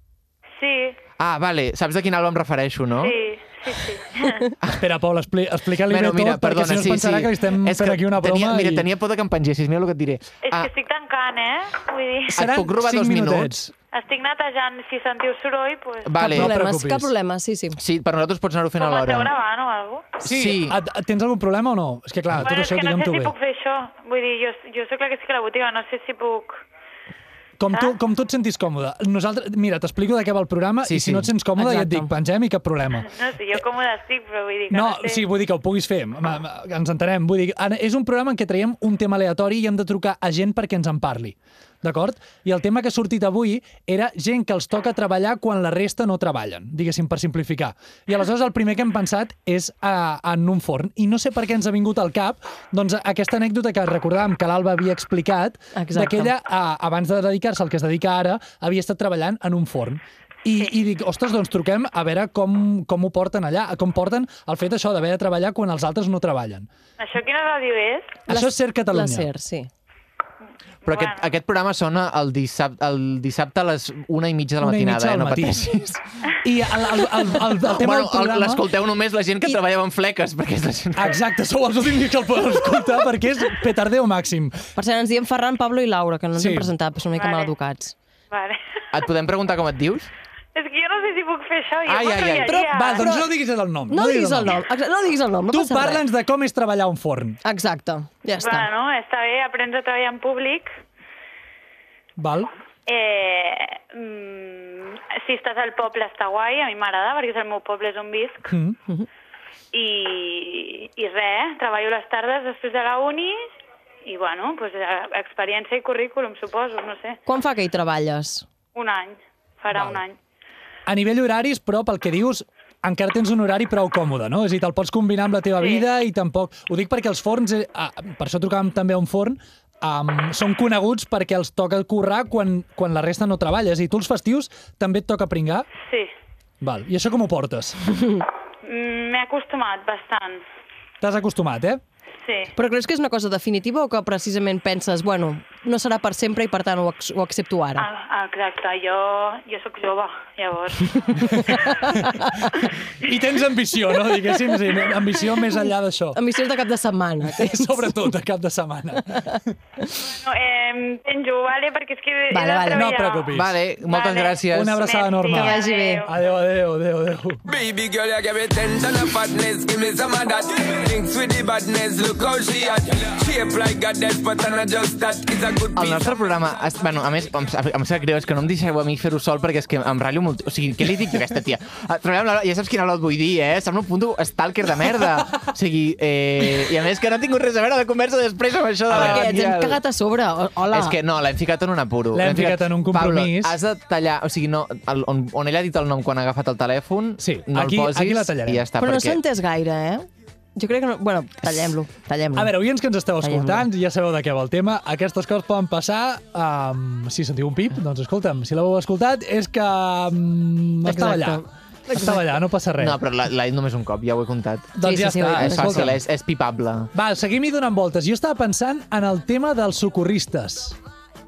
Sí, Ah, vale, saps de quin Alba em refereixo, no? sí, sí, sí. Espera, Paul, expli explica-li bueno, bé tot, perquè si no es pensarà que li estem És fent aquí una broma. Tenia, mira, i... tenia por de que em pengessis, mira el que et diré. Ah, És que estic tancant, eh? Vull dir, et puc robar cinc dos minuts? minutets. estic netejant, si sentiu soroll, doncs... Pues, vale. Cap problema, preocupis. cap problema, sí, sí. Sí, per nosaltres pots anar-ho fent a Com esteu l'hora. gravant o alguna cosa? Sí. Et, et- tens algun problema o no? És que clar, Bueno, tot és això que no sé si diguem-t'ho bé. puc fer això. Vull dir, jo, jo sóc la que estic a la botiga, no sé si puc... Com, tu, Ah. com tu et sentis còmode. Nosaltres, mira, t'explico de què va el programa Sí, i si sí. no et sents còmode ja et Exacte. dic, pengem i cap problema. No sé, jo còmode estic, però vull dir que... No, sé. sí, vull dir que ho puguis fer, ma, ma, ens entenem. Vull dir, ara és un programa en què traiem un tema aleatori i hem de trucar a gent perquè ens en parli, d'acord? I el tema que ha sortit avui era gent que els toca treballar quan la resta no treballen, diguéssim, per simplificar. I aleshores el primer que hem pensat és a, en un forn. I no sé per què ens ha vingut al cap doncs, aquesta anècdota que recordàvem que l'Alba havia explicat, Exacte. d'aquella a, abans de dedicar-se al que es dedica ara, havia estat treballant en un forn. I, I dic, ostres, doncs truquem a veure com, com ho porten allà, com porten el fet això d'haver de treballar quan els altres no treballen. Això quina ràdio és? Això és Ser Catalunya. La SER, sí. Però aquest, Bueno. aquest programa sona el dissabte, el dissabte a les una i mitja de la Una i matinada, mitja eh? del no matí. pateixis. I el, el, el, el, el tema Bueno, del programa... l'escolteu només la gent que treballava amb fleques, perquè és la gent... Exacte, sou els últims que el podeu escoltar perquè és petardeo màxim. Per cert, ens diem Ferran, Pablo i Laura, que no ens Sí. hem presentat, però som una mica Vale. mal educats. Vale. Et podem preguntar com et dius? és que jo no sé si puc fer això, jo Ai, m'ho ai, ai. creia. Però, Va, doncs Però- no diguis el nom. No, diguis el nom, exa- no diguis el nom, no Tu passa parla'ns de com és treballar a un forn, res. Exacte, ja està. Bueno, està bé, aprens a treballar en públic. val? Eh, mm, si estàs al poble està guai, a mi m'agrada, perquè és el meu poble, és on visc. Mm. I, i res, eh? treballo les tardes després de la uni i, bueno, pues, eh, experiència i currículum, suposo, no sé. Quan fa que hi treballes? Un any, farà un any. A nivell horaris, però, pel que dius, encara tens un horari prou còmode, no? És a dir, te'l pots combinar amb la teva Sí. vida i tampoc... Ho dic perquè els forns... Eh, ah, per això trucàvem també a un forn, um, són coneguts perquè els toca currar quan, quan la resta no treballes. I tu els festius també et toca pringar? Sí, Val. I això com ho portes? Mm, m'he acostumat bastant, T'has acostumat, eh? sí. Però creus que és una cosa definitiva o que precisament penses, bueno, no serà per sempre i per tant ho, ac ho accepto ara? Ah, ah, exacte, jo, jo sóc jove, llavors. I tens ambició, no? Diguéssim, sí, ambició més enllà d'això. Emissions de cap de setmana. Sobretot a cap de setmana. No, eh, penjo, vale? Perquè és que he de Vale, vale. No treballar. et preocupis. Vale, moltes Vale. gràcies. Una abraçada Merci, enorme. Que vagi bé. adéu. Adéu, adéu, adéu, adéu. Baby girl, you give me ten ton of fatness, give me some of that. Links with the badness, look how she at. Shape like a death, but I'm not just that. It's a good El piece nostre programa... Es, bueno, a més, em, em sap greu, és que no em deixeu a mi fer-ho sol perquè és que em ratllo molt... O sigui, què li dic jo a aquesta tia? Ah, Treballem la... Ja saps quina hora et vull dir, eh? Sembla un punto stalker de merda. O sigui, eh... I a més que no ha tingut res a veure de conversa després amb això de la... Perquè ens tia. hem cagat a sobre. O- Hola. És que no, l'hem ficat en un apuro. L'hem ficat en un compromís. Pablo, has de tallar... O sigui, no, el, on, on ella ha dit el nom quan ha agafat el telèfon, Sí, no aquí- el posis aquí la tallarem. i ja està. Però no perquè... s'ha entès gaire, eh? Jo crec que no... Bueno, tallem-lo, tallem-lo. A veure, oients que ens esteu Veiem-ho. escoltant, ja sabeu de què va el tema. Aquestes coses poden passar... Um, si sentiu un pip, doncs escolta'm, si l'heu escoltat és que... Um, estava allà. Exacte. Estava allà, no passa res. No, però l'ha dit només un cop, ja ho he comptat. Doncs Sí, ja sí, sí, està. ho he escolta. és fàcil, escolta'm. és, és pipable. Va, seguim-hi donant voltes. Jo estava pensant en el tema dels socorristes.